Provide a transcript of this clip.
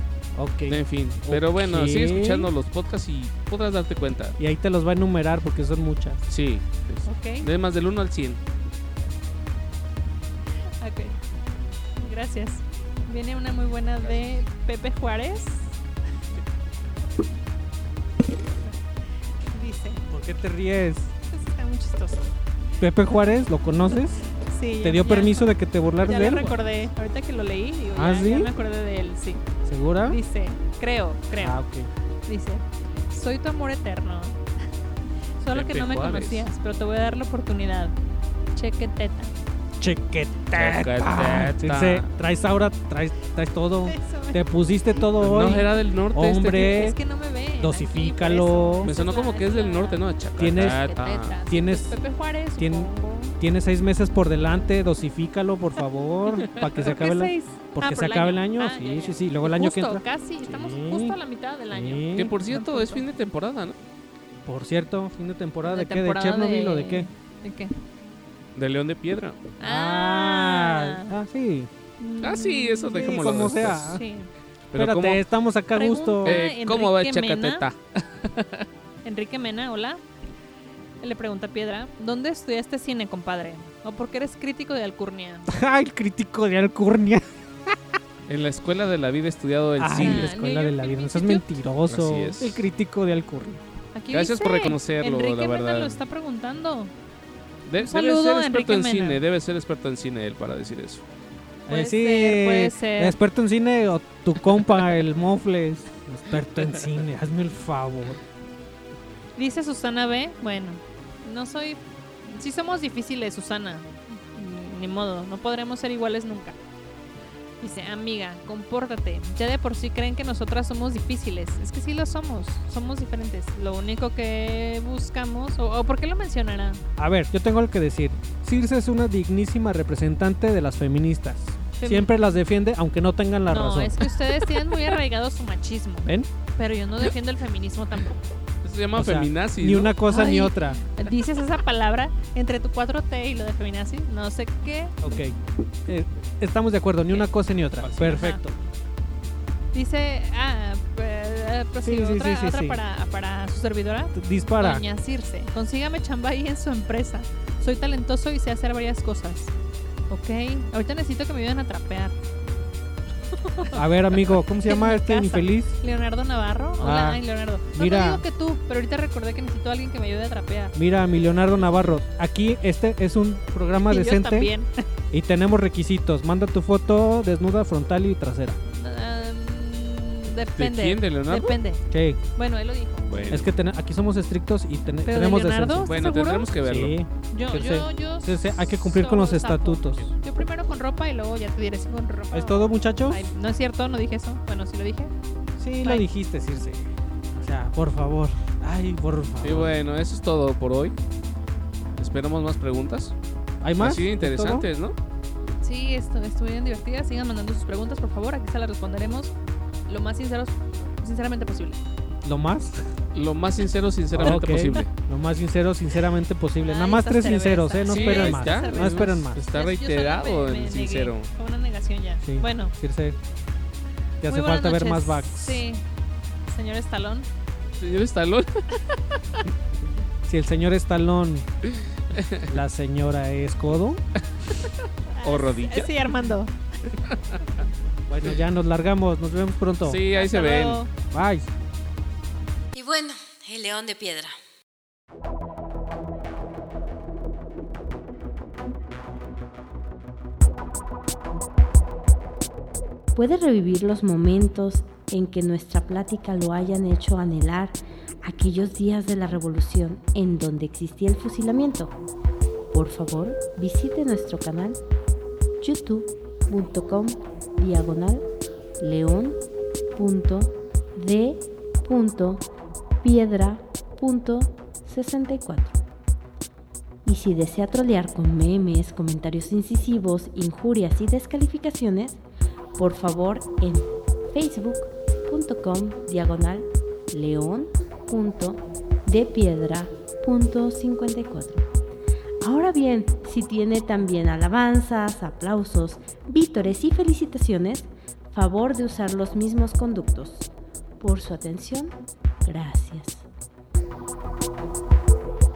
ok. En fin, pero bueno, sigue Ok. escuchando los podcasts y podrás darte cuenta. Y ahí te los va a enumerar porque son muchas. Sí, pues, Ok, de más del 1 al 100. ok. Gracias. Viene una muy buena de Pepe Juárez. Dice, ¿Por qué te ríes? "Esto está muy chistoso. Pepe Juárez, ¿lo conoces? Sí, ¿Te dio permiso de que te burlaras Ya de lo él? recordé. Ahorita que lo leí, digo, ¿Ah, ya, sí? ya ¿Ah? me acordé de él, sí. ¿Segura? Dice, creo, creo. Ah, ok. Dice, soy tu amor eterno. Solo que Pepe no me Juárez. conocías, pero te voy a dar la oportunidad. Cheque teta. Chequeteta. Chequeteta. Dice, traes aura, traes, traes todo. Oh, Te pusiste todo No hoy. era del norte. este Hombre. Es que no me ve. Dosifícalo. tipo. Me sonó como que es del norte, ¿no? Chacatata. Tienes- Tienes. Tienes- Pepe Juárez, tien- supongo. Tiene seis meses por delante, dosifícalo, por favor, para que se acabe el año. seis? Porque Ah, se por el acabe el año, año. Ah, sí, ya, ya. sí, sí. Luego el año justo, que entra. casi. Estamos Sí. justo a la mitad del año. Sí. Que por cierto, es fin de temporada, ¿no? Por cierto, fin de temporada de, La qué, temporada de Chernobyl o de qué. ¿De qué? De León de Piedra. Ah, ah, sí. Ah, sí, eso de Sí, cómo como lo sea. después. Ah. Sí. Pero Espérate, cómo, estamos acá a gusto. Pregunta. eh, ¿cómo va Ah, Enrique Mena. Chacateta? Enrique Mena, hola. Le pregunta a Piedra, ¿dónde estudiaste cine, compadre? ¿O por qué eres crítico de Alcurnia? ¡Ja! El crítico de Alcurnia. En la escuela de la vida he estudiado el Ay, cine. la ni escuela yo de que la vida. No ni seas sitio. mentiroso. Así es. El crítico de Alcurnia. Eh, Aquí Gracias por dice, reconocerlo, Enrique la verdad. Mena lo está preguntando. De- debe saludo ser a experto Enrique en Mena. cine, debe ser experto en cine él para decir eso. Puede ser, puede ser. eh, Experto en cine o tu compa, el Mofles. Experto en cine, hazme el favor. Dice Susana B. Bueno, no soy. Sí, somos difíciles, Susana. Ni- Ni modo, no podremos ser iguales nunca. Dice, amiga, compórtate. Ya de por sí creen que nosotras somos difíciles. Es que sí lo somos. Somos diferentes. Lo único que buscamos. ¿O, o por qué lo mencionará? A ver, yo tengo algo que decir. Circe es una dignísima representante de las feministas. Femi- Siempre las defiende, aunque no tengan la no, razón. ¿Eh? es que ustedes tienen muy arraigado su machismo. ¿Ven? Pero yo no defiendo el feminismo tampoco. Eso se llama O sea, feminazi, Ni ¿no? una cosa ni Ay. otra. Dices esa palabra entre tu 4T y lo de feminazi. No sé qué. Ok. Eh, estamos de acuerdo, ni una cosa ni otra. Así es. Perfecto. Dice, ah, eh, pues sí, Sí, sí, otra, sí, sí, otra sí. Para, para su servidora. Dispara. Doña Circe, consígame chamba ahí en su empresa. Soy talentoso y sé hacer varias cosas. Ok, ahorita necesito que me ayuden a trapear. A ver, amigo, ¿cómo se llama En mi este casa. infeliz? Leonardo Navarro. Hola, Ah, ay, Leonardo. No mira. te digo que tú, pero ahorita recordé que necesito a alguien que me ayude a trapear. Mira, mi Leonardo Navarro. Aquí este es un programa y yo decente también. y tenemos requisitos. Manda tu foto desnuda, frontal y trasera. Um, ¿De depende. quién? ¿De Leonardo? Depende. Sí, Bueno, él lo dijo. Bueno, es que ten- aquí somos estrictos y ten- Pero de tenemos Leonardo, decencia. bueno ¿seguro? tendremos que verlo. Sí, Yo, Circe, yo, yo sí, sí, hay que cumplir con los soy sapo. estatutos. Yo primero con ropa y luego ya te diré si con ropa. ¿Es o- todo, muchachos? Ay, no es cierto, no dije eso. Bueno, sí lo dije. Sí, lo Bye. dijiste, Circe. O sea, por favor. Ay, por favor. Y bueno, eso es todo por hoy. Esperamos más preguntas. ¿Hay más? Así de ¿Es todo? interesantes, ¿no? Sí, esto, estuvieron divertidas. Sigan mandando sus preguntas, por favor. Aquí se las responderemos lo más sinceros, sinceramente posible. ¿Lo más? Lo más sincero, sinceramente Ok. posible. Lo más sincero, sinceramente posible. Nada Ay, más estas tres sinceros, ¿eh? cervezas. No Sí, esperan ahí más. está. No esperan más. Está Yo- yo sola reiterado me- me en negué. sincero. Fue una negación ya. Sí. Bueno, Circe, te muy hace buenas falta ver noches. más backs. Sí, señor Estalón. Señor Estalón, Si el señor es talón, la señora es codo. ¿O rodilla? Sí, Armando. Bueno, ya nos largamos. Nos vemos pronto. sí, ahí se Hasta ven. luego. Bye. Y bueno, el león de piedra. Puedes revivir los momentos en que nuestra plática lo hayan hecho anhelar aquellos días de la revolución en donde existía el fusilamiento. Por favor, visite nuestro canal youtube.com diagonal león punto d punto piedra punto 64. Y si desea trolear con memes, comentarios incisivos, injurias y descalificaciones, por favor en facebook.com diagonal león punto de piedra punto 54. Ahora bien, si tiene también alabanzas, aplausos, vítores y felicitaciones, favor de usar los mismos conductos. Por su atención, gracias.